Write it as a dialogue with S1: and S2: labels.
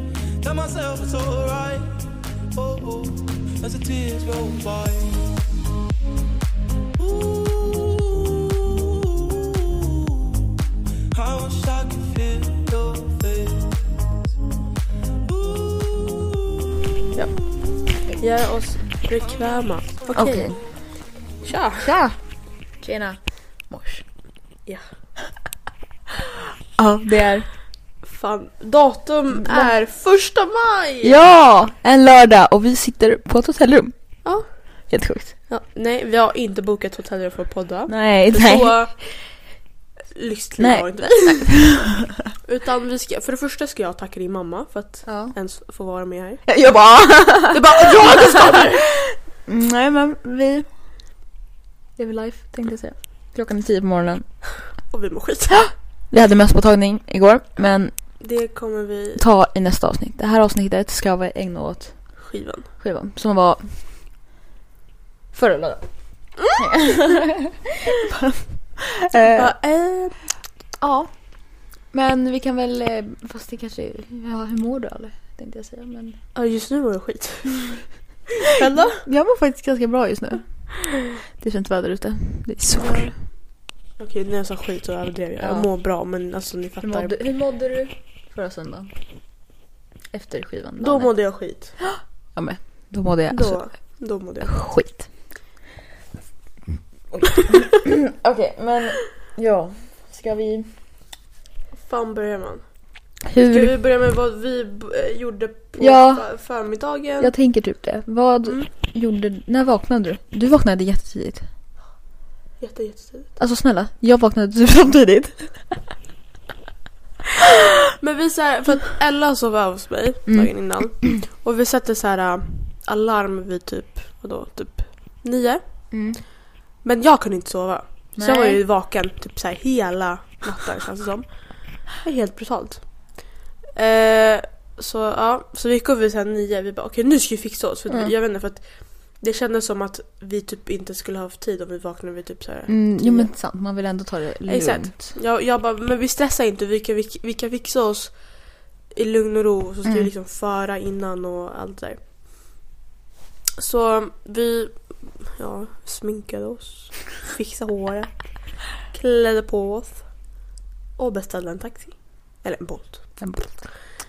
S1: Tell myself it's alright. Oh, oh, as the tears roll by. Ooh, I wish I could feel your face.
S2: Gör oss bekväma. Okej.
S3: Okej.
S2: Tja!
S3: Tja! Tjena! Mors.
S2: Ja.
S3: Ja, det är...
S2: Fan, datum är första maj!
S3: Mm. Ja! En lördag och vi sitter på ett hotellrum.
S2: Ja.
S3: Helt sjukt.
S2: Ja, nej, vi har inte bokat hotellrum för att podda.
S3: Nej,
S2: För Så lyxigt liv
S3: Nej.
S2: har inte vi. Utan vi ska, för det första ska jag tacka din mamma för att
S3: Ja.
S2: ens få vara med här.
S3: Jag bara...
S2: Det bara ja Gustav!
S3: Nej men vi... Lever life tänkte jag säga. Klockan är tio på morgonen.
S2: Och vi mår skit.
S3: Vi hade mösspåtagning igår men
S2: Det kommer vi
S3: ta i nästa avsnitt. Det här avsnittet ska vi ägna åt
S2: skivan.
S3: skivan som var förra lördagen. Eh,
S2: Ja, eh,
S3: ja. Men vi kan väl, eh, fast det kanske, ja hur mår du eller? Tänkte jag säga men.
S2: ja, just nu mår jag skit. Själv då?
S3: Jag mår faktiskt ganska bra just nu. Det är fint väder ute. Det är sol.
S2: Okej, när jag sa skit så överdrev jag.
S3: Ja.
S2: Jag mår bra men alltså ni
S3: Hur
S2: fattar.
S3: mådde, hur mådde du förra söndagen? Efter skivan?
S2: Då
S3: dagen
S2: mådde jag skit.
S3: Då mådde jag alltså
S2: Då, då mådde jag
S3: skit. Okej, men ja. Ska vi...
S2: Fan börjar man? Ska
S3: Hur?
S2: vi börja med vad vi eh, gjorde på
S3: Ja.
S2: fa- förmiddagen?
S3: Jag tänker typ det. Vad
S2: Mm.
S3: gjorde... När vaknade du? Du vaknade jättetidigt.
S2: Jätte, jättetidigt.
S3: Alltså snälla, jag vaknade typ samtidigt.
S2: Men vi så här, för att Ella sov över hos mig
S3: Mm.
S2: dagen innan. Och vi satte så här äh, alarm vid typ, vadå, typ nio.
S3: Mm.
S2: Men jag kunde inte sova. Så jag
S3: Nej.
S2: var ju vaken typ så här hela natten känns det som. Det är helt brutalt. Eh, så ja, så vi gick upp vid så här nio. Vi bara okej nu ska vi fixa oss. För
S3: Mm.
S2: Jag vet inte för att det kändes som att vi typ inte skulle ha haft tid om vi vaknade vid typ så här.
S3: Mm, jo men sant, man vill ändå ta det lugnt.
S2: Exakt. Jag, jag bara men vi stressar inte. Vi kan, vi, vi kan fixa oss i lugn och ro. Och så ska vi
S3: Mm.
S2: liksom föra innan och allt det där. Så vi ja, sminkade oss, fixade håret, klädde på oss och beställde en taxi. Eller en Bolt.
S3: En